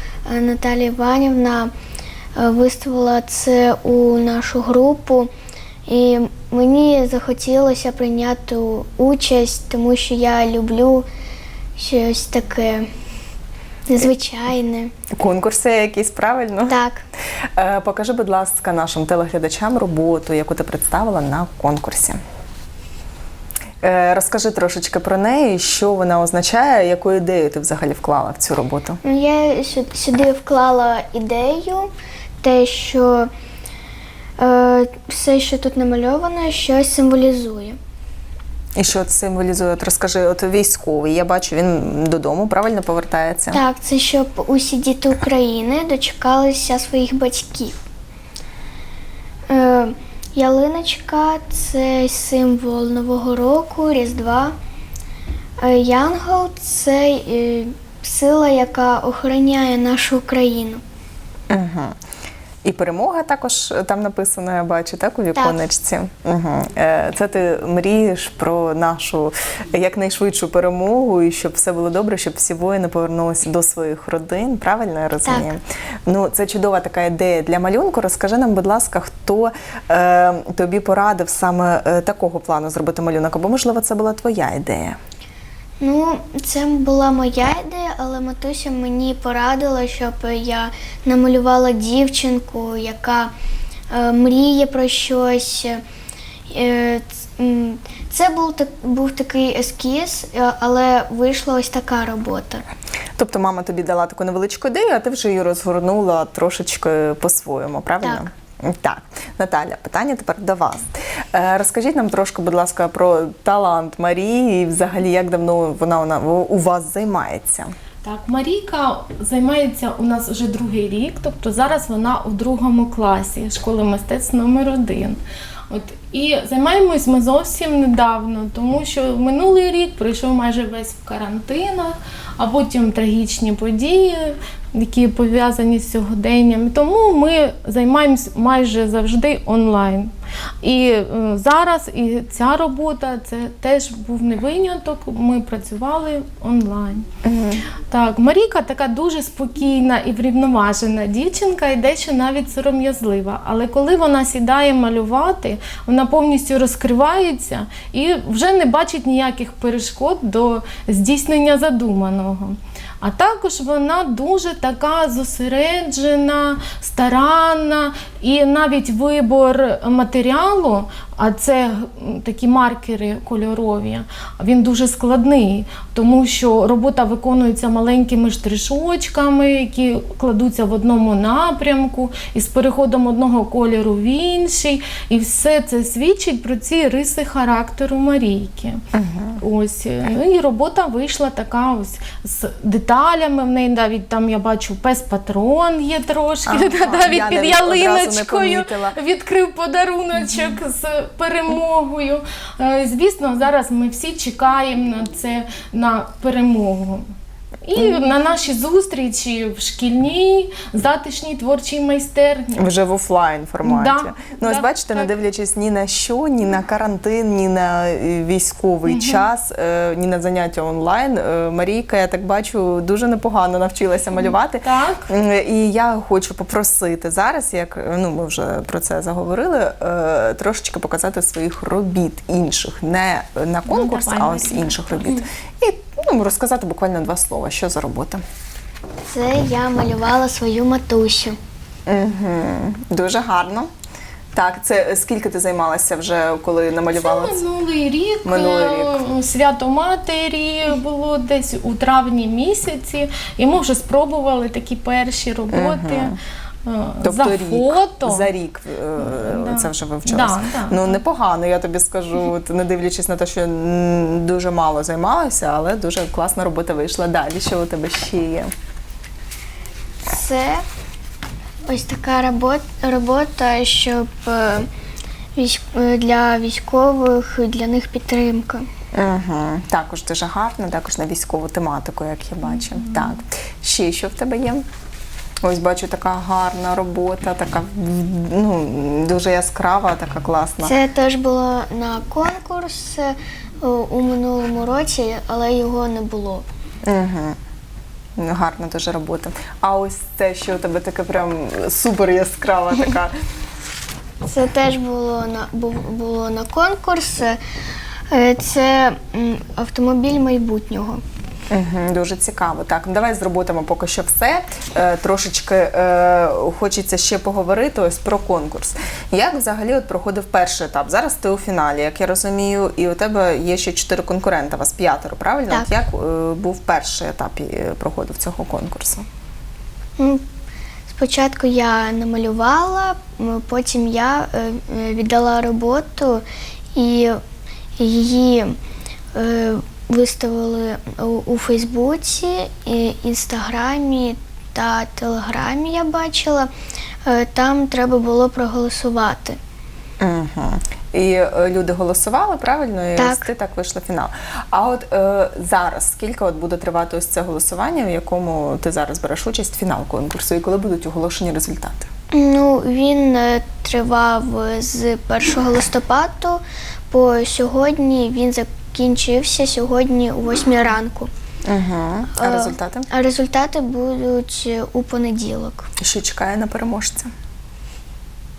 е, Наталія Іванівна е, виставила це у нашу групу. І мені захотілося прийняти участь, тому що я люблю щось таке Незвичайне. Конкурси якісь, правильно? Так. Е, Покажи, будь ласка, нашим телеглядачам роботу, яку ти представила на конкурсі. Е, Розкажи трошечки про неї, що вона означає, яку ідею ти взагалі вклала в цю роботу. Ну, я сюди вклала ідею, те, що все, що тут намальовано, щось символізує. І що це символізує? От розкажи, от військовий, я бачу, він додому правильно повертається. Так, це щоб усі діти України дочекалися своїх батьків. Е, ялиночка це символ Нового року, Різдва. Е, Янгол це е, сила, яка охороняє нашу Україну. Угу. І перемога також там написано, я бачу, так, у віконечці. Угу. Це ти мрієш про нашу якнайшвидшу перемогу і щоб все було добре, щоб всі воїни повернулися до своїх родин. Правильно я розумію? Ну, це чудова така ідея для малюнку. Розкажи нам, будь ласка, хто е, тобі порадив саме е, такого плану зробити малюнок? Або, можливо, це була твоя ідея? Ну, це була моя ідея, але матуся мені порадила, щоб я намалювала дівчинку, яка е, мріє про щось. Е, це був, так, був такий ескіз, е, але вийшла ось така робота. Тобто мама тобі дала таку невеличку ідею, а ти вже її розгорнула трошечки по-своєму, правильно? Так. Так, Наталя, питання тепер до вас. Е, Розкажіть нам трошки, будь ласка, про талант Марії і взагалі як давно вона, у вас займається. Так, Марійка займається у нас вже другий рік, тобто зараз вона у другому класі школи мистецтв номер один. От і займаємось ми зовсім недавно, тому що минулий рік пройшов майже весь в карантинах, а потім трагічні події, які пов'язані з сьогоденням. Тому ми займаємось майже завжди онлайн. І зараз і ця робота це теж був не виняток. Ми працювали онлайн. Так, Маріка така дуже спокійна і врівноважена дівчинка, і дещо навіть сором'язлива. Але коли вона сідає малювати, вона повністю розкривається і вже не бачить ніяких перешкод до здійснення задуманого. А також вона дуже така зосереджена, старанна, і навіть вибор матеріалу, а це такі маркери кольорові, він дуже складний, тому що робота виконується маленькими штришочками, які кладуться в одному напрямку, і з переходом одного кольору в інший. І все це свідчить про ці риси характеру Марійки. Ось ну, і робота вийшла така ось з деталями. В неї навіть там я бачу пес патрон є трошки, Ага, навіть я під не ялиночкою відкрив подаруночок з перемогою. Е, Звісно, зараз ми всі чекаємо на це на перемогу. І на наші зустрічі в шкільній затишній творчій майстерні. Вже в офлайн форматі. Да, ну, ось бачите, не дивлячись ні на що, ні на карантин, ні на е, військовий час, е, ні на заняття онлайн. е, Марійка, я так бачу, дуже непогано навчилася малювати. Так. І я хочу попросити зараз, як ну ми вже про це заговорили, трошечки показати своїх робіт інших, не на конкурс, давай, а ось інших робіт. І ну, розказати буквально два слова, що за робота. Це я малювала свою матусю. Угу. Дуже гарно. Так, це скільки ти займалася вже, коли намалювала Це минулий рік. Минулий е, Свято Матері було десь у травні місяці, і ми вже спробували такі перші роботи. е, Тобто за рік, фото. за рік е, Да. це вже вивчалося. Да, да, ну да. непогано, я тобі скажу, не дивлячись на те, що дуже мало займалася, але дуже класна робота вийшла. Далі що у тебе ще є? Це ось така робот, робота, щоб е, е, для військових для них підтримка. Угу. Також дуже гарно, також на військову тематику, як я бачу. Так. Ще що в тебе є? Ось бачу така гарна робота, така ну, дуже яскрава, така класна. Це теж було на конкурс е, у минулому році, але його не було. Угу. Гарна дуже робота. А ось це, що у тебе таке прям супер яскрава така. Це теж було на було на конкурс. Е, Це автомобіль майбутнього. Угу, дуже цікаво. Так, ну давай зробимо поки що все. Е, трошечки е, хочеться ще поговорити ось про конкурс. Як взагалі от проходив перший етап? Зараз ти у фіналі, як я розумію, і у тебе є ще чотири конкурента, вас п'ятеро, правильно? Так. От як е, був перший етап е, проходив цього конкурсу? Спочатку я намалювала, м, потім я е, е, віддала роботу і її е, виставили у, у Фейсбуці, Інстаграмі та Телеграмі я бачила. Е, Там треба було проголосувати. Угу. І е, люди голосували правильно, і Так. ось ти так вийшла фінал. А от е, зараз скільки от буде тривати ось це голосування, в якому ти зараз береш участь фінал конкурсу, і коли будуть оголошені результати? Ну, він е, тривав з 1 листопаду по сьогодні. Він закінчився сьогодні о 8 ранку. Угу. А Е, результати? А результати будуть е, у понеділок. Що чекає на переможця?